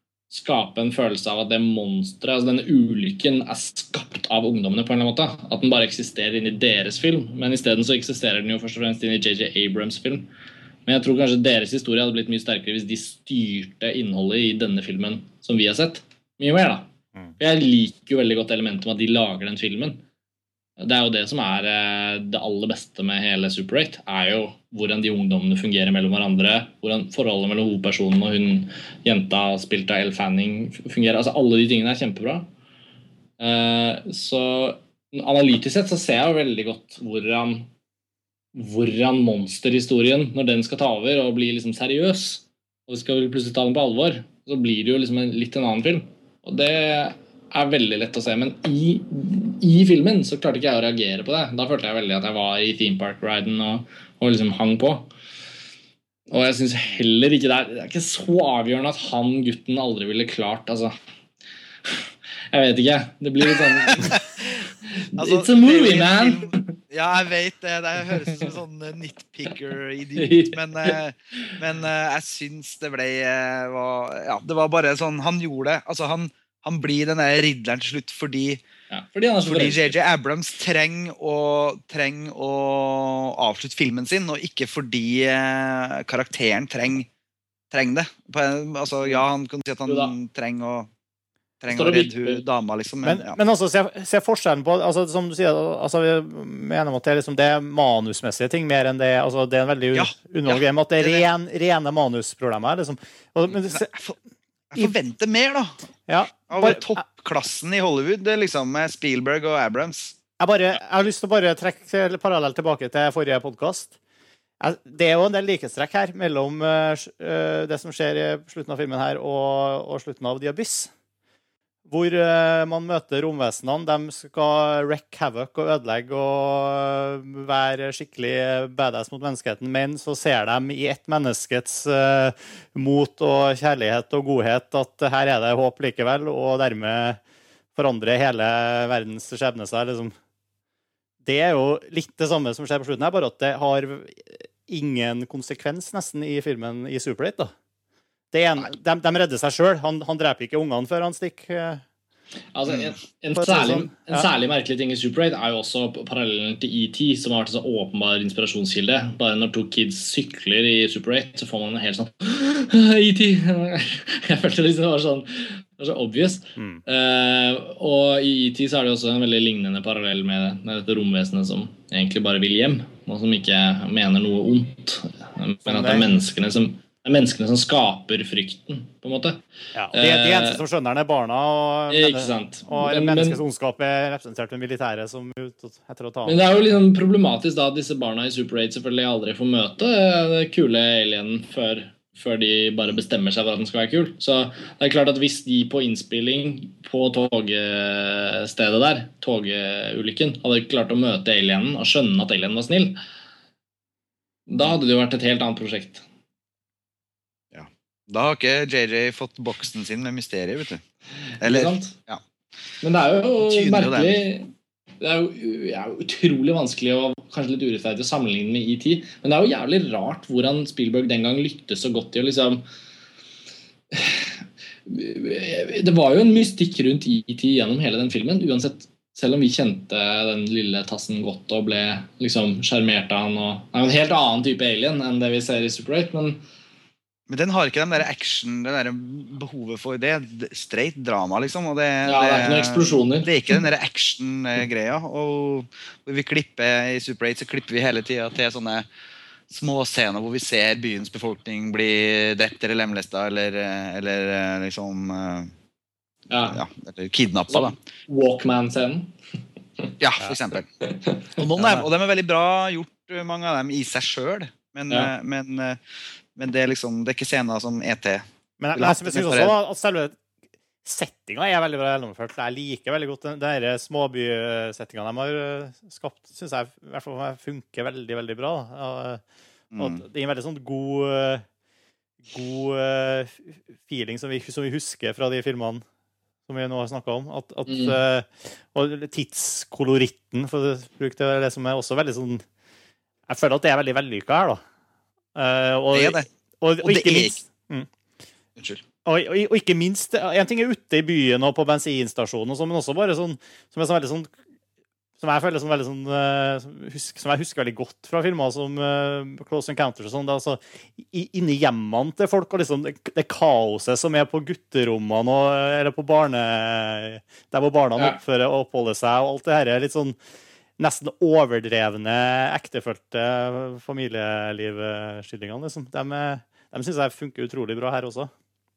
skape en følelse av at det monsteret, altså denne ulykken, er skapt av ungdommene på en eller annen måte. At den bare eksisterer inni deres film. Men isteden så eksisterer den jo først og fremst inni JJ Abrams' film. Men jeg tror kanskje deres historie hadde blitt mye sterkere hvis de styrte innholdet i denne filmen som vi har sett. Mye mer, da. Mm. Jeg liker jo veldig godt elementet med at de lager den filmen. Det er jo det som er eh, det aller beste med hele Super 8. Er jo hvordan de ungdommene fungerer mellom hverandre. Hvordan forholdet mellom hovedpersonen og hun jenta spilt av Elle Fanning fungerer. Altså Alle de tingene er kjempebra. Eh, Så analytisk sett så ser jeg jo veldig godt hvordan hvordan monsterhistorien, når den skal ta over og bli liksom seriøs, og vi skal plutselig ta den på alvor, så blir det jo liksom en, litt en annen film. Og det er veldig lett å se. Men i, i filmen så klarte ikke jeg å reagere på det. Da følte jeg veldig at jeg var i theme park-riden og, og liksom hang på. Og jeg syns heller ikke det er, det er ikke så avgjørende at han gutten aldri ville klart Altså Jeg vet ikke. Det blir litt sånn Altså, It's a movie, man! Ja, jeg vet det. Det høres ut som en sånn nitpicker-idiot. Men, eh, men eh, jeg syns det ble eh, Ja, det var bare sånn Han gjorde det. Altså, han, han blir den der ridderen til slutt fordi, Ja, fordi fordi. JJ Abrams trenger å, treng å avslutte filmen sin, og ikke fordi eh, karakteren trenger treng det. På altså, ja, han kan si at han trenger å trenger å redde hun dama, liksom. Men, Men, ja. men altså, se, se forskjellen på altså, Som du sier, altså, vi mener at det er, liksom, det er manusmessige ting mer enn det altså, Det er en veldig Ja, underholdende ja, At det er det er det. ren, rene manusproblemer. Liksom. Og, men, det- jeg, for, jeg forventer mer, da. ja, Av bare, toppklassen i Hollywood, liksom med Spielberg og Abrams. jeg, bare, jeg har lyst til å bare trekke parallell tilbake til forrige podkast. Det er jo en del likhetstrekk her mellom eh, eh, det som skjer i slutten av filmen her, og, og slutten av The Abyss. Hvor eh, man møter romvesenene. De skal wreck havoc og ødelegge og eh, være skikkelig badass mot menneskeheten. Men så ser de i ett menneskets eh, mot og kjærlighet og godhet at her er det håp likevel, og dermed forandrer hele verdens skjebne seg. liksom. Det er jo litt det samme som skjer på slutten her, bare at det har ingen konsekvens nesten i filmen i Super 8. da. Det er en, de, de redder seg sjøl. Han, han dreper ikke ungene før han stikker. eh. Altså, en, en, særlig, sånn, en særlig merkelig ting i Super 8 er jo også parallellen til ET, som har vært en så åpenbar inspirasjonskilde. Bare når to kids sykler i Super 8, så får man en helt sånn ET! Jeg følte liksom det var sånn det var så obvious. Mm. Uh, og i ET så er det også en veldig lignende parallell med, med dette romvesenet som egentlig bare vil hjem, og som ikke mener noe ondt. Men at det er menneskene som, det er menneskene som skaper frykten, på en måte. Ja, og de, de eneste som skjønner den, er barna. Og, Eh, Ikke sant? og Men- men- menneskets ondskap er representert ved militæret som er etter å ta Men det er jo liksom problematisk da at disse barna i Super 8 selvfølgelig aldri får møte eh, den kule alienen før, før de bare bestemmer seg for at den skal være kul. Så det er klart at hvis de på innspilling på togstedet der, togulykken, hadde klart å møte alienen og skjønne at alienen var snill, da hadde det jo vært et helt annet prosjekt. Da har ikke JJ fått boksen sin med mysteriet, vet du. Eller ja. Men det er jo Tyner merkelig Det er jo er jo utrolig vanskelig og kanskje litt urettferdig å sammenligne med ET. Men det er jo jævlig rart hvordan Spielberg den gang lyktes så godt i å liksom Det var jo en mystikk rundt ET gjennom hele den filmen. uansett selv om vi kjente den lille tassen godt og ble liksom sjarmert av han og Det er jo en helt annen type alien enn det vi ser i Super 8, men Men den har ikke den der action, det der behovet for det. er Straight drama, liksom. Det, ja, det er ikke noen eksplosjoner. Det er ikke den der action-greia. Og vi klipper i Super 8 så klipper vi hele tida til sånne småscener hvor vi ser byens befolkning bli drept eller lemlesta eller, eller liksom Ja. ja, eller kidnappa. da. Walkman-scenen. Ja, for eksempel. Og, noen er, og de er veldig bra gjort, mange av dem, i seg sjøl. Men, Ja. eh, men, eh, men det er liksom Det er ikke scener som ET. Men jeg, jeg, jeg synes også at selve settinga er veldig bra gjennomført. Jeg liker veldig godt den den småbysettinga de har eh, skapt. Syns jeg i hvert fall funker veldig, veldig bra. Og, og Mm. det er en veldig sånn god eh, God eh, feeling som vi, som vi husker fra de filmene som vi nå har snakka om. At, at, Mm. eh, og tidskoloritten, for å bruke det, det som er også veldig sånn Jeg føler at det er veldig vellykka her, da. Eh, og, Det er det. Og, og, Og det ikke er- minst Unnskyld. og, og, og ikke minst En ting er ute i byen og på bensinstasjonen, og sånn, men også bare sånn som er sånn veldig sånn som jeg føler som, veldig sånn, uh, husk, som jeg husker veldig godt fra filmer som uh, Close Encounters og sånn. Det er altså i, inni hjemmene til folk og liksom det, det kaoset som er på gutterommene og, eller på barne... Der hvor barna Ja. oppfører og oppholder seg, og alt det her er litt sånn nesten overdrevne, ektefølte familielivskildringene. Liksom. De, de syns jeg funker utrolig bra her også.